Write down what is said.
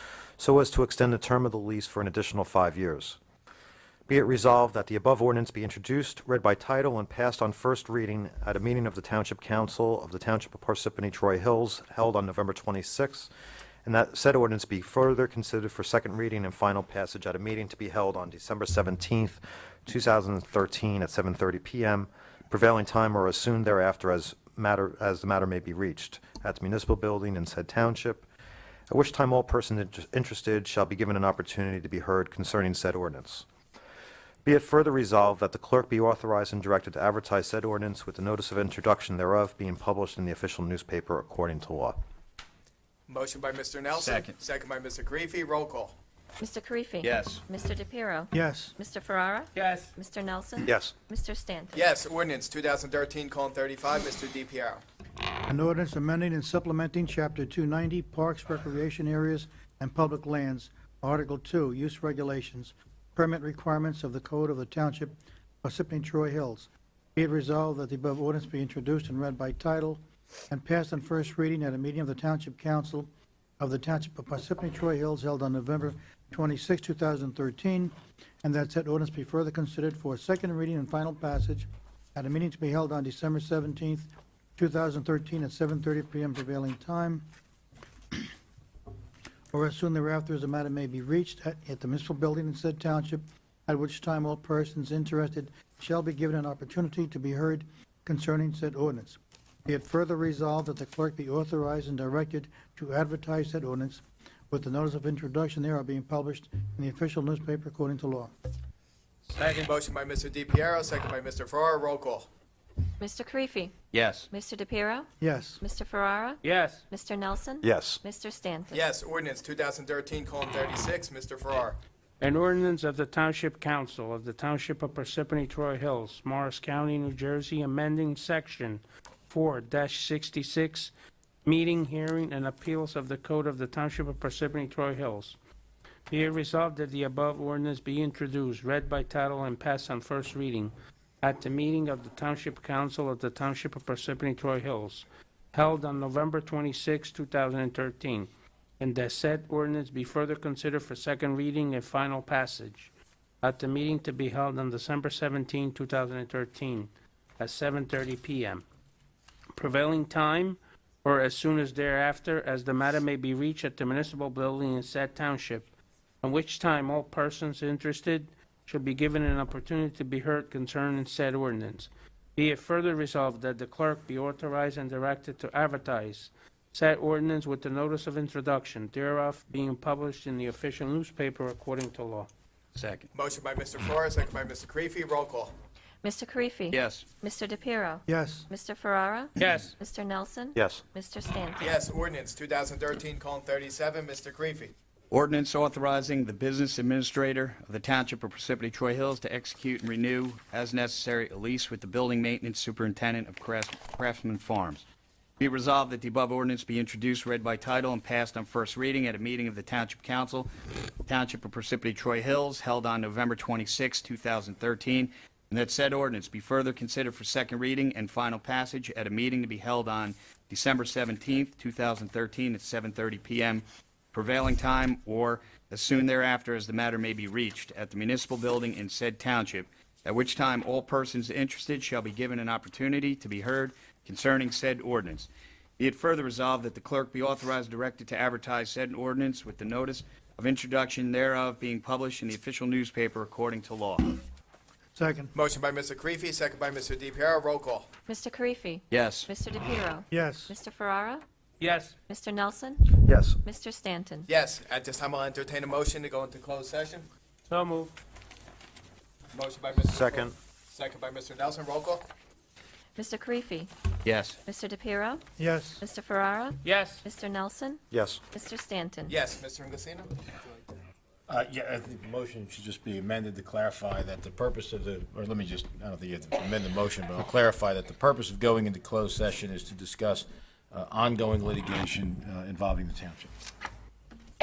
so as to extend the term of the lease for an additional five years. Be it resolved that the above ordinance be introduced, read by title, and passed on first reading at a meeting of the Township Council of the Township of Parsippany Troy Hills held on November 26, and that said ordinance be further considered for second reading and final passage at a meeting to be held on December 17, 2013, at 7:30 PM prevailing time or as soon thereafter as matter, as the matter may be reached at the municipal building in said township, at which time all persons inter- interested shall be given an opportunity to be heard concerning said ordinance. Be it further resolved that the clerk be authorized and directed to advertise said ordinance with the notice of introduction thereof being published in the official newspaper according to law. Motion by Mr. Nelson. Second. by Mr. Grefi. Roll call. Mr. Karifi. Yes. Mr. DePiero. yes, Mr. Ferrara. Yes. Mr. Nelson. Yes. Mr. Stanton. Yes, ordinance 2013 colon 35, Mr. DiPiero. an ordinance amending and supplementing Chapter 290 Parks, Recreation Areas, and Public Lands, Article 2, Use Regulations, Permit Requirements of the Code of the Township of Parsippany Troy Hills. Be it resolved that the above ordinance be introduced and read by title and passed on first reading at a meeting of the Township Council of the Township of Parsippany Troy Hills held on November 26, 2013, and that said ordinance be further considered for second reading and final passage at a meeting to be held on December 17, 2013, at 7:30 PM prevailing time, or as soon thereafter as the matter may be reached at at the municipal building in said township, at which time all persons interested shall be given an opportunity to be heard concerning said ordinance. Be it further resolved that the clerk be authorized and directed to advertise said ordinance with the notice of introduction thereof being published in the official newspaper according to law. Second. Motion by Mr. DiPiero, second by Mr. Farrar. Roll call. Mr. Karifi. Yes. Mr. DePiero. Yes, Mr. Ferrara. Yes. Mr. Nelson. Yes. Mr. Stanton. Yes, ordinance 2013 colon 36, Mr. Farrar. An ordinance of the Township Council of the Township of Parsippany Troy Hills, Morris County, New Jersey, amending Section 4-66, meeting, hearing, and appeals of the Code of the Township of Parsippany Troy Hills. Be it resolved that the above ordinance be introduced, read by title, and passed on first reading at the meeting of the Township Council of the Township of Parsippany Troy Hills, held on November 26, 2013, and that said ordinance be further considered for second reading and final passage at the meeting to be held on December 17, 2013, at 7:30 PM. Prevailing time, or as soon as thereafter, as the matter may be reached at the municipal building in said township, at which time all persons interested shall be given an opportunity to be heard concerning said ordinance. Be it further resolved that the clerk be authorized and directed to advertise said ordinance with the notice of introduction thereof being published in the official newspaper according to law. Second. Motion by Mr. Farrar, second by Mr. Grefi. Roll call. Mr. Karifi. Yes. Mr. DePiero. yes, Mr. Ferrara. Yes. Mr. Nelson. Yes. Mr. Stanton. Yes, ordinance 2013 colon 37, Mr. Grefi. Ordinance authorizing the business administrator of the Township of Parsippany Troy Hills to execute and renew as necessary a lease with the building maintenance superintendent of Crafts- Craftsman Farms. Be it resolved that the above ordinance be introduced, read by title, and passed on first reading at a meeting of the Township Council, Township of Parsippany Troy Hills, held on November 26, 2013, and that said ordinance be further considered for second reading and final passage at a meeting to be held on December 17, 2013, at 7:30 PM prevailing time or as soon thereafter as the matter may be reached at the municipal building in said township, at which time all persons interested shall be given an opportunity to be heard concerning said ordinance. Be it further resolved that the clerk be authorized and directed to advertise said ordinance with the notice of introduction thereof being published in the official newspaper according to law. second, Motion by Mr. Grefi, second by Mr. DiPiero. Roll call. Mr. Karifi. Yes. Mr. DePiero. yes, Mr. Ferrara. Yes. Mr. Nelson. Yes. Mr. Stanton. Yes, at this time, I'll entertain a motion to go into closed session. So moved. Motion by Mr. Second. Second by Mr. Nelson. Roll call. Mr. Karifi. Yes. Mr. DePiero. yes. Mr. Ferrara. Yes. Mr. Nelson. Yes. Mr. Stanton. Yes, Mr. Inglesino? Uh, yeah, I think the motion should just be amended to clarify that the purpose of the, or let me just, I don't think you have to amend the motion, but I'll clarify that the purpose of going into closed session is to discuss uh, ongoing litigation uh, involving the township.